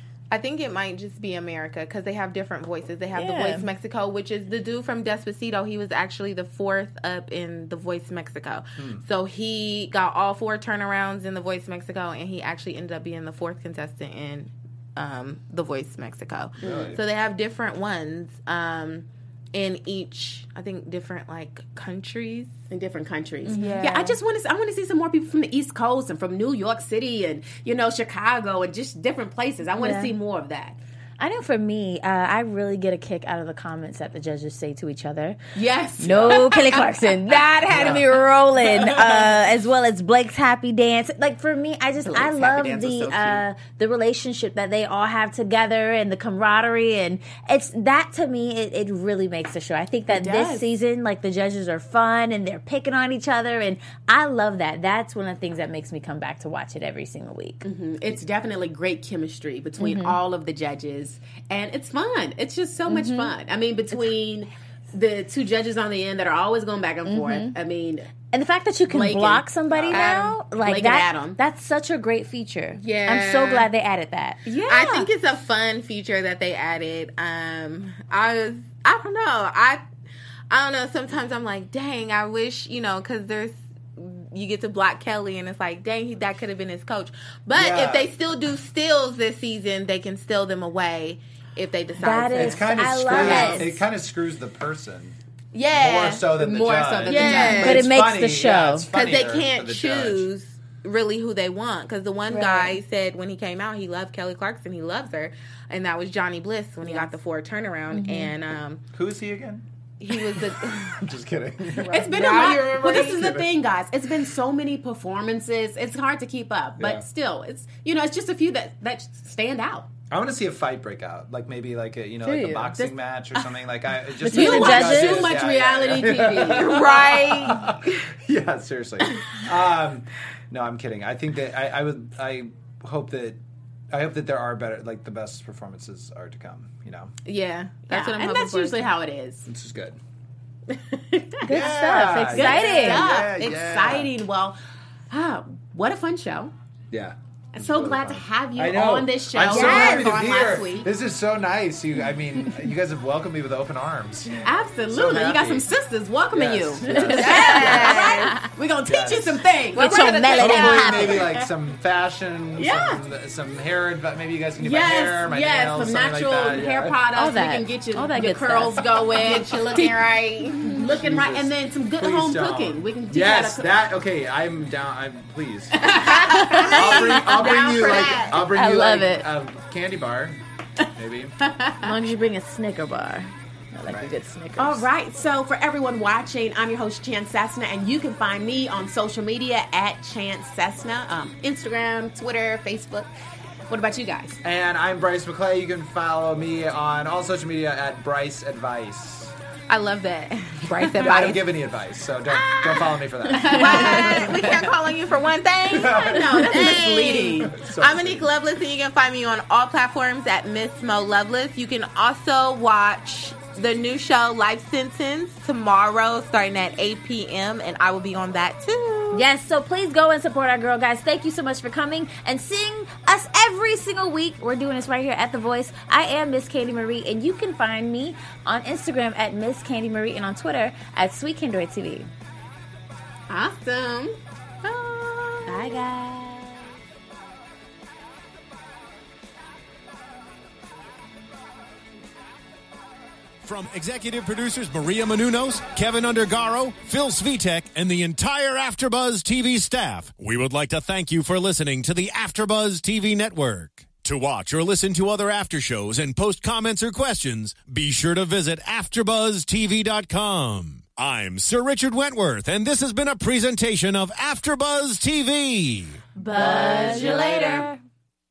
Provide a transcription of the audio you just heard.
I think it might just be America because they have different voices. They have Yeah. the Voice Mexico, which is the dude from Despacito. He was actually the fourth up in the Voice Mexico. Hmm. So he got all four turnarounds in the Voice Mexico, and he actually ended up being the fourth contestant in um, the Voice Mexico. So they have different ones. Um, in each, I think, different like countries. in different countries. Yeah, I just want to. I want to see some more people from the East Coast and from New York City and you know Chicago and just different places. I want to see more of that. I know for me, uh, I really get a kick out of the comments that the judges say to each other. Yes. No, Kelly Clarkson. That had me rolling, uh, as well as Blake's happy dance. Like for me, I just I happy love dance was the so cute. uh, the relationship that they all have together and the camaraderie, and it's that to me it, it really makes the show. I think that this does. season, like the judges are fun and they're picking on each other, and I love that. That's one of the things that makes me come back to watch it every single week. It's definitely great chemistry between Mm-hmm. all of the judges, and it's fun. It's just so Mm-hmm. much fun. I mean, between the two judges on the end that are always going back and forth. I mean, And the fact that you can Blake and, block somebody uh, now, Adam. Um, like Blake and that, Adam. that's such a great feature. Yeah. I'm so glad they added that. yeah, I think it's a fun feature that they added. Um, I was, I don't know, I, I don't know. Sometimes I'm like, dang, I wish you know, because there's, you get to block Kelly, and it's like, dang, he, that could have been his coach. But Yeah. if they still do steals this season, they can steal them away if they decide. That to. is- It kind of I screws. love It it. kind of screws the person yeah, more so than the More so judge. than the Yeah. judge. But it it's makes funny, the yeah, it's show. because they funnier can't for the judge. choose really who they want. Because the one Right. guy said when he came out, he loved Kelly Clarkson, he loves her, and that was Johnny Bliss when he got the four turnaround, Mm-hmm. and um, Who is he again? he was the. I'm just kidding. It's been Now you a lot. remember Well, this it. is the thing, guys. It's been so many performances. It's hard to keep up, but Yeah. still, it's you know, it's just a few that that stand out. I want to see a fight break out, like maybe like a you know like a you? boxing match or something. Like I it just Between You the watch judges? too much reality TV. Right. yeah, seriously. Um, no, I'm kidding. I think that I, I would. I hope that I hope that there are better, like the best performances are to come. You know, Yeah, that's what I'm and hoping that's for. usually how it is. this is good. Good stuff. Exciting. Yeah, yeah. Exciting. Well, ah, what a fun show. Yeah. I'm so glad to have you on this show. I'm so Yes. happy to On be last here. week. This is so nice. You, I mean, you guys have welcomed me with open arms. Absolutely. So you got happy. some sisters welcoming Yes, you. yes. We're going to teach you Yes. some things. Get your melody Hopefully, popping. maybe like some fashion, Yeah. some, some hair. adv- Maybe you guys can do my hair, Yes, my yes, nails, some something natural like that. hair yeah. products. All you that. can get your, All that your good curls stuff. going, get you looking right. looking right, and then some good home don't. cooking. We can teach Yes, you how to cook. that okay. I'm down. I'm please. I'll bring, I'll bring you for like that. I'll bring I you love like it. a candy bar, maybe. As long as you bring a Snicker bar. I like a good Snickers. All right, so for everyone watching, I'm your host Chan Cessna, and you can find me on social media at Chan Cessna, um, Instagram, Twitter, Facebook. What about you guys? And I'm Bryce McClay. You can follow me on all social media at Bryce Advice. I love that. Bryce I don't give any advice, so don't don't follow me for that. What? we can't call on you for one thing. No, that's misleading. So I'm Monique Loveless, and you can find me on all platforms at Miss Mo Loveless. You can also watch the new show Life Sentence tomorrow, starting at 8 p.m., and I will be on that too. Yes, so please go and support our girl, guys. Thank you so much for coming and seeing us every single week. We're doing this right here at The Voice. I am Miss Candy Marie, and you can find me on Instagram at Miss Candy Marie and on Twitter at Sweet Kindroid TV. Awesome. Bye, guys. From executive producers Maria Manunos, Kevin Undergaro, Phil Svitek, and the entire AfterBuzz TV staff, we would like to thank you for listening to the AfterBuzz TV network. To watch or listen to other after shows and post comments or questions, be sure to visit AfterBuzzTV.com. I'm Sir Richard Wentworth, and this has been a presentation of AfterBuzz TV. Buzz you later.